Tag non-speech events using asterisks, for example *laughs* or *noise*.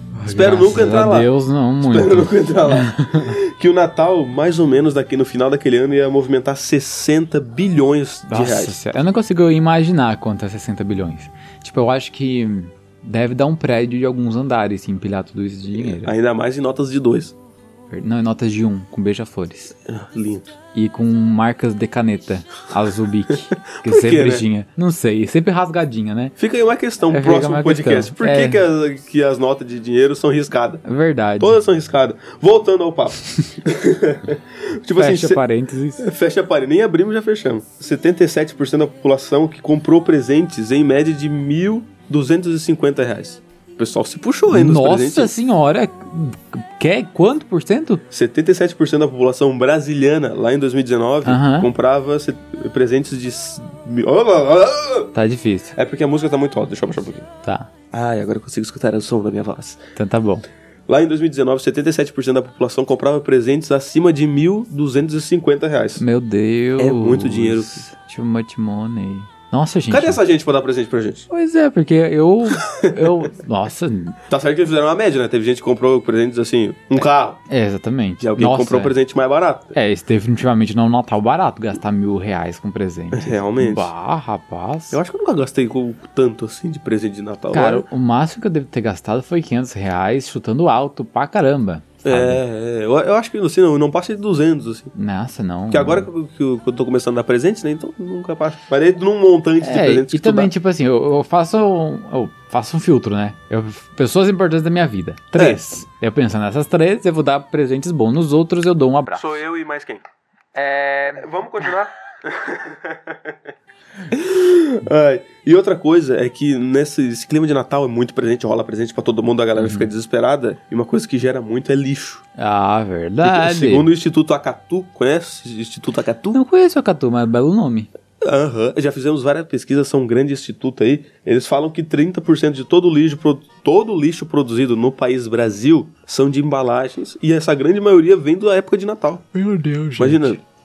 Espero Graças nunca entrar a lá. Deus, não, muito. Espero nunca entrar lá. *laughs* que o Natal, mais ou menos daqui no final daquele ano, ia movimentar 60 bilhões de Nossa, reais. senhora, eu não consigo imaginar quanto é 60 bilhões. Tipo, eu acho que deve dar um prédio de alguns andares se empilhar tudo isso de dinheiro. Ainda mais em notas de dois. Não, é notas de um, com beija-flores. Ah, Lindo. E com marcas de caneta azul *laughs* bique, que Por quê, sempre né? tinha. Não sei, sempre rasgadinha, né? Fica aí uma questão É, pro fica próximo uma podcast. questão. Por É. que, que, as, que as notas de dinheiro são riscadas? É Verdade. Todas são riscadas. Voltando ao *laughs* papo. tipo assim, Fecha se- parênteses. fecha a parede. Nem abrimos, já fechamos. 77% da população que comprou presentes em média de R$ 1.250 reais. O pessoal se puxou aí nos Nossa presentes. senhora! Quer quanto por cento? 77% da população brasileira, lá em 2019, Aham. comprava se- presentes de... s- mi- Olha lá, olha lá. Tá difícil, É porque a música tá muito alta, deixa eu baixar um pouquinho. tá. Ai, agora eu consigo escutar o som da minha voz. Então tá bom. Lá em 2019, 77% da população comprava presentes acima de R$ 1.250. reais. Meu Deus. É muito dinheiro. Too much money. Nossa, gente. Cadê essa gente pra dar presente pra gente? Pois é, porque eu. eu nossa, Tá certo que eles fizeram uma média, né? Teve gente que comprou presentes assim, um carro. é, exatamente. E alguém nossa, comprou um presente mais barato. É, isso definitivamente não é um Natal barato, gastar mil reais com presente. *laughs* Realmente. Bah, rapaz. Eu acho que eu nunca gastei com tanto assim de presente de Natal. Cara, o máximo que eu devo ter gastado foi 500 reais chutando alto pra caramba. sabe? é, é, eu, eu acho que assim, não, não passa de 200, assim. Nossa, não. Porque agora que eu, que eu- que eu tô começando a dar presente, né? Então nunca passa. Parei num montante de É, e presentes que tu também, dá. tipo assim, eu, eu faço um, eu faço um filtro, né? Eu- pessoas importantes da minha vida. É. Três. Eu penso nessas três, eu vou dar presentes bons. Nos outros, eu dou um abraço. Sou eu e mais quem? É... Vamos continuar? *laughs* Ai, e outra coisa é que nesse esse clima de Natal é muito presente, rola presente pra todo mundo, a Uhum. galera fica desesperada. E uma coisa que gera muito é lixo. *laughs* Ah, verdade. Segundo o Instituto Acatu, conhece o Instituto Acatu? Não conheço a Catu, mas é belo nome. Aham, já fizemos várias pesquisas, são um grande instituto aí. Eles falam que 30% de todo o lixo, pro- todo o lixo produzido no país Brasil são de embalagens e essa grande maioria vem da época de Natal. Meu Deus, Imagina,